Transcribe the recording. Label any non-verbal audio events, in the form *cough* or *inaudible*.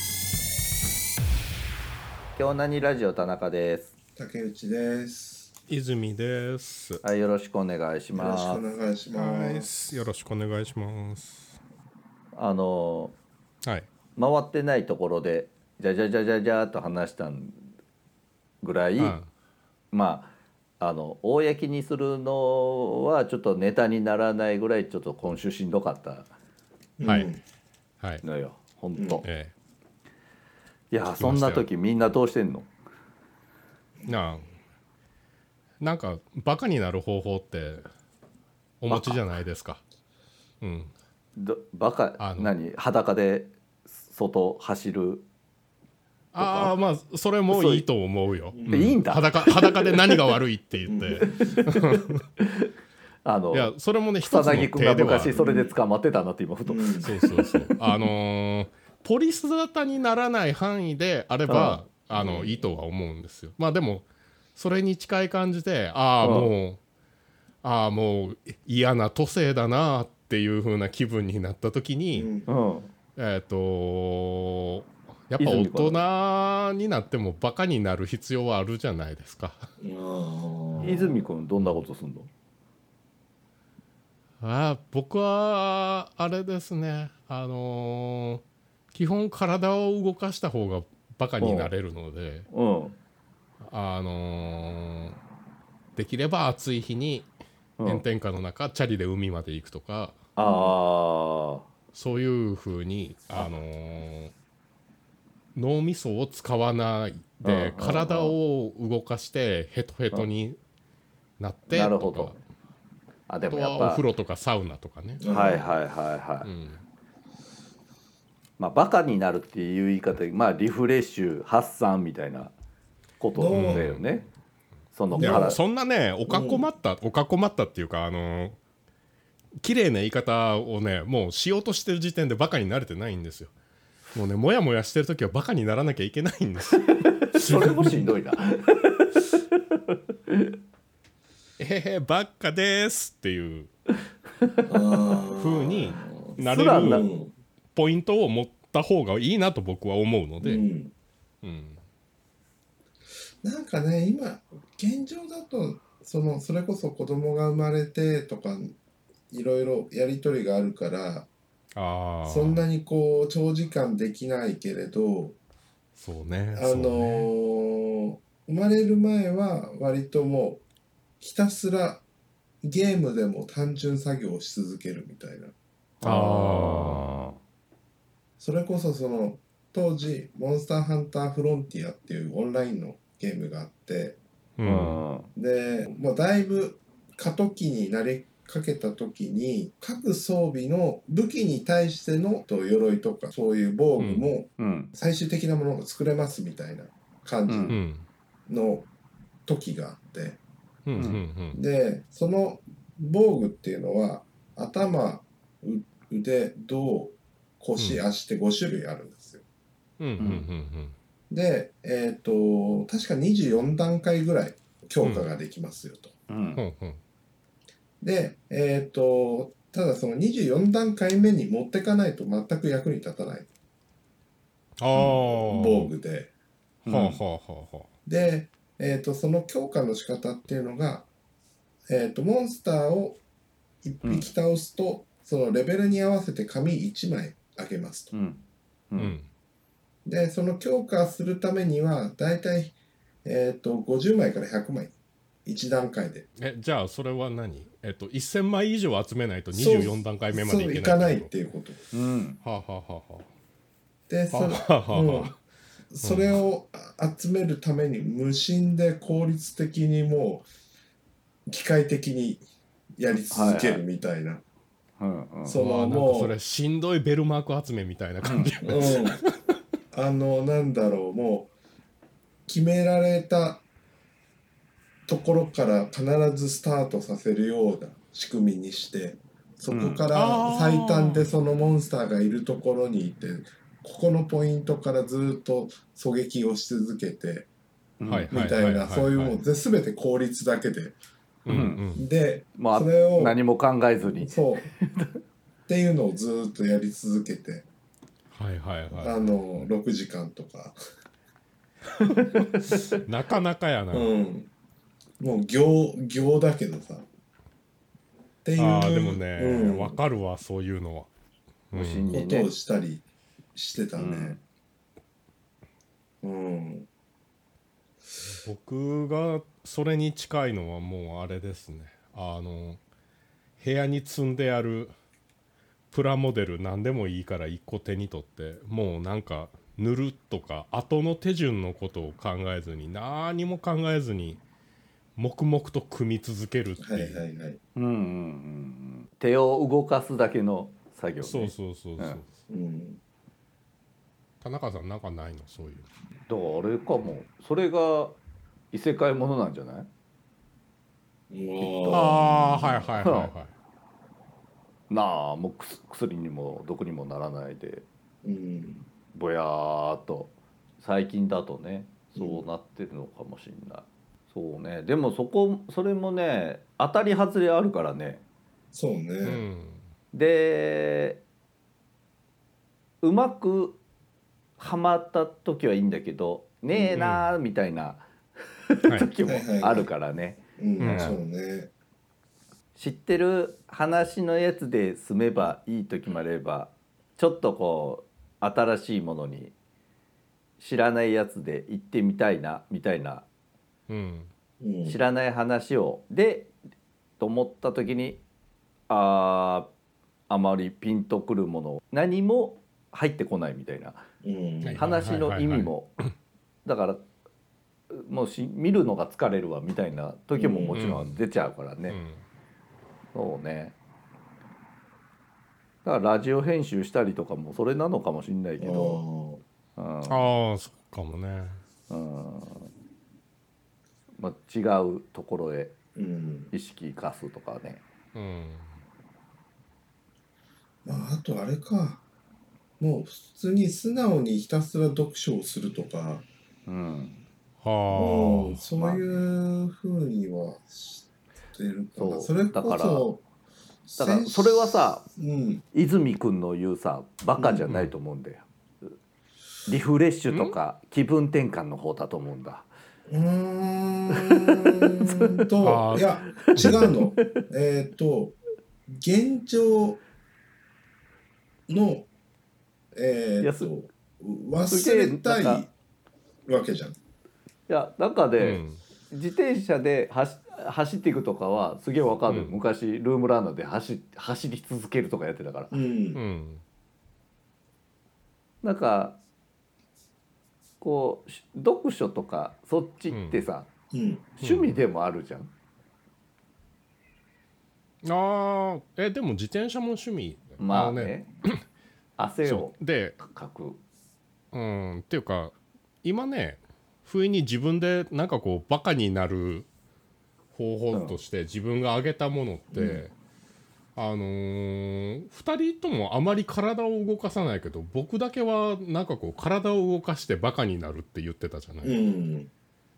今日何ラジオ田中です。竹内です。泉です。はい、よろしくお願いしよろしくまおす。願いします。よろしくお願いします。あのはい。回ってないところでじゃじゃじゃじゃじゃーっと話したぐらい、うんまああの公にするのはちょっとネタにならないぐらいちょっと今週しんどかったはい。はい。のよ。本当。いえやきましたそよんな時みんなどうしてんの？えなあ。なんか、バカになる方法って、お持ちじゃないですか。うん。どバカあの何裸で外走る。ああ、まあ、それもいいと思うよ。いいんだ裸裸で何が悪いって言って。あいやの、それもね、一つ草の薙手君がではあ昔る。それで捕まってたなって今ふと。そうそうそう。あのーポリス沙汰にならない範囲であれば、あの、いいとは思うんですよ。まあでも、それに近い感じで、ああ、うんもう、ああ、もう嫌な都政だなっていう風な気分になった時に、うんうん。えっ、とやっぱ大人になってもバカになる必要はあるじゃないですか。泉君どんなことすんの？あー僕はあれですねあのー基本体を動かした方がバカになれるのでうん。あのーできれば暑い日にうん炎天下の中、チャリで海まで行くとかあそういうふうに、あのー脳みそを使わないうでん体を動かしてヘトヘトになってなるほとどかああであともやはっおぱ風呂とかサウナとかね。はいはいはいはい、うんまあバカになるっていう言い方まあリフレッシュ発散みたいなことだよね、そのいや体そんなねおかこまった、おかこまったっていうかあのー綺麗な言い方をねもうしようとしてる時点でバカになれてないんですよもうねもやもやしてる時はバカにならなきゃいけないんですよそれもしんどいなえへへばっかですっていう風になれすらなるポイントを持った方がいいなと僕は思うので、うんうんなんかね、今、現状だと、そのそれこそ子供が生まれてとか、いろいろやりとりがあるから、ああそんなにこう、長時間できないけれど、そうねあそうのねー生まれる前は割ともう、ひたすらゲームでも単純作業をし続けるみたいな。 *laughs* あそれこそその当時「モンスターハンターフロンティア」っていうオンラインのゲームがあってううんんで、まあ、だいぶ過渡期になりかけた時に各装備の武器に対してのと鎧とかそういう防具もうん最終的なものが作れますみたいな感ううんじうんの時があってうんうんでその防具っていうのは頭う腕胴腰う足って5種類あるんですよ。うんうんうんうんで、えっと確か24段階ぐらい強化ができますよと。ううんんうんで、えっとただその24段階目に持ってかないと全く役に立たないああ防具ではあはあはあはで、えっとその強化の仕方っていうのが、えっとモンスターを一匹倒すと、そのレベルに合わせて紙1枚あげますと。うんうあ。うんん。でその強化するためには大体、えっと50枚から100枚1段階で。え、じゃあそれは何えっと、1000枚以上集めないとそう24段階目までいけない。そういかないっていうことうんはあ、はあはあはであ、そはれ,、あはあはあうん、それをあ集めるために無心で効率的にもう機械的にやり続けるみたいな、うんうんそわのあなんかもそうれしんどいベルマーク集めみたいな感じ、うん、あのなんだろうもう決められたところから必ずスタートさせるような仕組みにしてそこかうんあらー最短でそのモンスターがいるところにいてここのポイントからずっと狙撃をし続けてうんはいみたいなはいそういうはいもうぜ全て効率だけでうんうんでまあそれを何も考えずにそうっていうのをずーっとやり続けて、はいはいあはの6時間とか、いなかなかやな、うん、もう行行だけどさっていうああでもねうんわ、かるわそういうのは、うん無心こにとねをしたりしてたねうん、僕がそれに近いのはもうあれですねあの部屋に積んであるプラモデル何でもいいから一個手に取ってもうなんか塗るとか後の手順のことを考えずに何も考えずに黙々と組み続けるって、はいいうはいはいうんうんうんうん手を動かすだけの作業、ね、そうそうそうそう、うんうん田中さんなんかないのそういうだからあれかもそれが異世界ものなんじゃないああーはいはいはいはいなあもうくす薬にも毒にもならないでうんぼやーっと最近だとねそうなってるのかもしんない、そうねでもそこそれもね当たり外れあるからねそううね、んでうまくはまった時はいいんだけどねえなーみたいなはい時もあるからね、うんうんそうね知ってる話のやつで済めばいい時もあればちょっとこう新しいものに知らないやつで行ってみたいなみたいなうんうん知らない話をでと思った時にあーあまりピンとくるもの何も入ってこないみたいなうんはい話の意味もだからもうし見るのが疲れるわみたいな時ももちろん出ちゃうからね。うんそうね。だからラジオ編集したりとかもそれなのかもしれないけど、うんああそうかもねうんまあ、違うところへあーうん意識生かすとかね。うんまああとあれかもう普通に素直にひたすら読書をするとかうん、はうんそういうふうにはしてるかそな。うそれだからこそだからそれはさ、うん、泉くんの言うさバカじゃないと思うんだよ。リフレッシュとか気分転換の方だと思うんだ。うー *laughs* んあとーいや違うの。えっと現状のえいやっすとす忘げえれたいなんわけじゃん。いやなんかあで、自転車で走走っていくとかはすげえわかる、うん昔ルームランナーで走走り続けるとかやってたから。うんうんうんなんかこうし読書とかそっちってさ、うん趣味でもあるじゃん。ああえでも自転車も趣味まあのね汗をそうでかく。うんっていうか今ね不意に自分でなんかこうバカになる方法として自分が挙げたものって、あのー、2人ともあまり体を動かさないけど僕だけはなんかこう体を動かしてバカになるって言ってたじゃない、うん